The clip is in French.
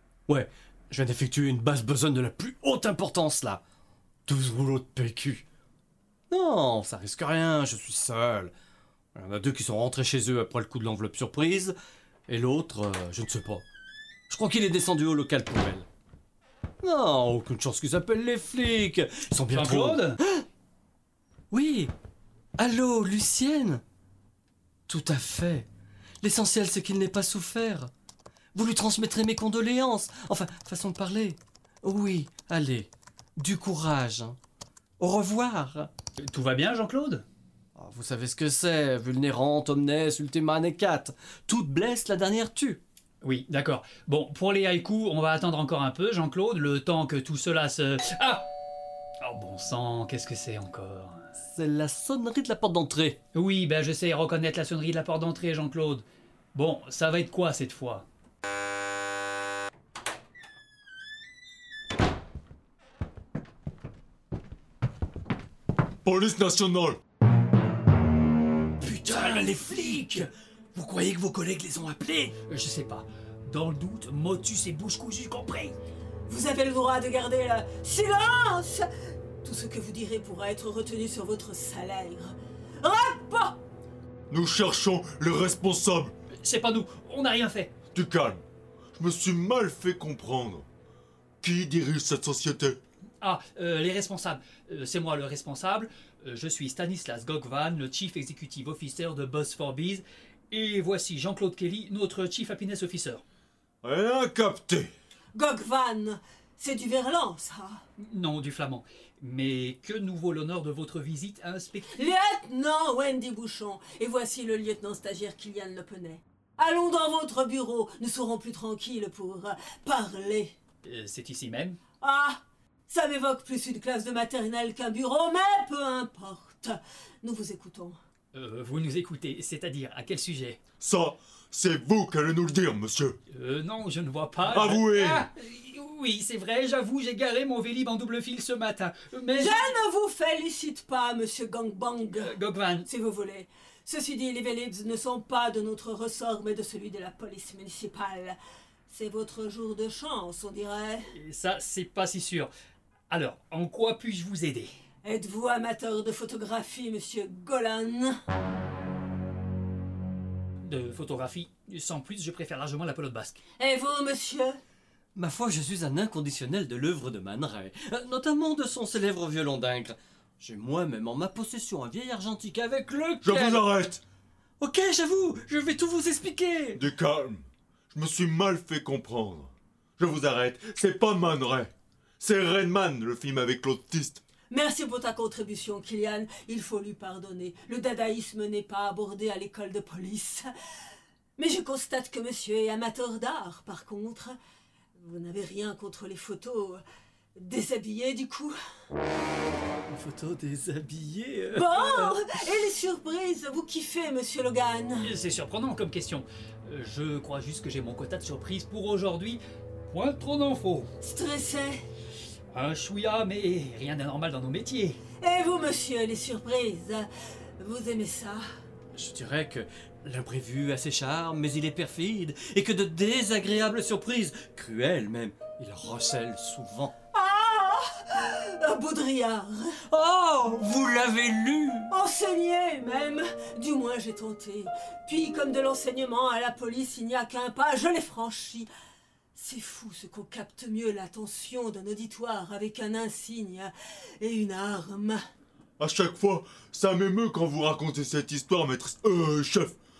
Ouais, je viens d'effectuer une basse besogne de la plus haute importance là 12 rouleaux de PQ. Non, ça risque rien, je suis seul. Il y en a deux qui sont rentrés chez eux après le coup de l'enveloppe surprise, et l'autre, euh, je ne sais pas. Je crois qu'il est descendu au local poubelle. Non, aucune chance qu'ils appellent les flics Ils sont bien trop... Jean-Claude Oui Allô, Lucienne Tout à fait. L'essentiel, c'est qu'il n'ait pas souffert. Vous lui transmettrez mes condoléances. Enfin, façon de parler. Oui, allez. Du courage. Au revoir. Tout va bien, Jean-Claude Ah, vous savez ce que c'est. Vulnérante, omnes, ultima necat. Toute blesse, la dernière tue. Oui, d'accord. Bon, pour les haïkus, on va attendre encore un peu, Jean-Claude, le temps que tout cela se... Ah Oh bon sang, qu'est-ce que c'est encore C'est la sonnerie de la porte d'entrée. Oui, ben je sais reconnaître la sonnerie de la porte d'entrée, Jean-Claude. Bon, ça va être quoi cette fois Police nationale Putain, les flics Vous croyez que vos collègues les ont appelés Euh, Je sais pas. Dans le doute, motus et bouche cousue compris. Vous avez le droit de garder le silence Tout ce que vous direz pourra être retenu sur votre salaire. Rapport Nous cherchons les responsables C'est pas nous, on n'a rien fait. Du calme Je me suis mal fait comprendre. Qui dirige cette société Ah, euh, les responsables. Euh, c'est moi le responsable. Euh, je suis Stanislas Gogvan, le Chief Executive Officer de Buzz for Bees. Et voici Jean-Claude Kelly, notre Chief Happiness Officer. Rien capté Gogvan, c'est du verlan, ça. Non, du flamand. Mais que nous vaut l'honneur de votre visite, inspecteur Lieutenant Wendy Bouchon, et voici le lieutenant stagiaire Kylian Le Penay. Allons dans votre bureau, nous serons plus tranquilles pour euh, parler. Euh, C'est ici même. Ah, ça m'évoque plus une classe de maternelle qu'un bureau, mais peu importe. Nous vous écoutons. Euh, vous nous écoutez, c'est-à-dire à quel sujet Ça, c'est vous qui allez nous le dire, monsieur Euh, non, je ne vois pas. Avouez. Ah, Oui, c'est vrai, j'avoue, j'ai garé mon vélib en double fil ce matin. Mais. Je ne vous félicite pas, monsieur Gangbang. Euh, Gogvan, si vous voulez. Ceci dit, les Vélibs ne sont pas de notre ressort, mais de celui de la police municipale. C'est votre jour de chance, on dirait. ça, c'est pas si sûr. Alors, en quoi puis-je vous aider Êtes-vous amateur de photographie, monsieur Golan De photographie, sans plus, je préfère largement la pelote basque. Et vous, monsieur Ma foi, je suis un inconditionnel de l'œuvre de Man Ray, euh, notamment de son célèbre violon d'Ingres. J'ai moi-même en ma possession un vieil argentique avec lequel... Je vous arrête Ok, j'avoue, je vais tout vous expliquer Du calme Je me suis mal fait comprendre. Je vous arrête, c'est pas Man Ray. C'est Redman, le film avec Claude Tist. Merci pour ta contribution, Kylian. Il faut lui pardonner. Le dadaïsme n'est pas abordé à l'école de police. Mais je constate que monsieur est amateur d'art, par contre. Vous n'avez rien contre les photos déshabillées, du coup. Une photo déshabillée... euh. Bon Et les surprises Vous kiffez, monsieur Logan C'est surprenant comme question. Euh, Je crois juste que j'ai mon quota de surprise pour aujourd'hui. Point trop d'infos. Stressé Un chouïa, mais rien d'anormal dans nos métiers. Et vous, monsieur, les surprises Vous aimez ça Je dirais que l'imprévu a ses charmes, mais il est perfide, et que de désagréables surprises, cruelles même, il recèle souvent. Un Euh, Baudrillard Oh, vous l'avez lu Enseigner, même Du moins, j'ai tenté. Puis, comme de l'enseignement à la police, il n'y a qu'un pas, je l'ai franchi. C'est fou ce qu'on capte mieux l'attention d'un auditoire avec un insigne et une arme. À chaque fois, ça m'émeut quand vous racontez cette histoire, maître. Euh, chef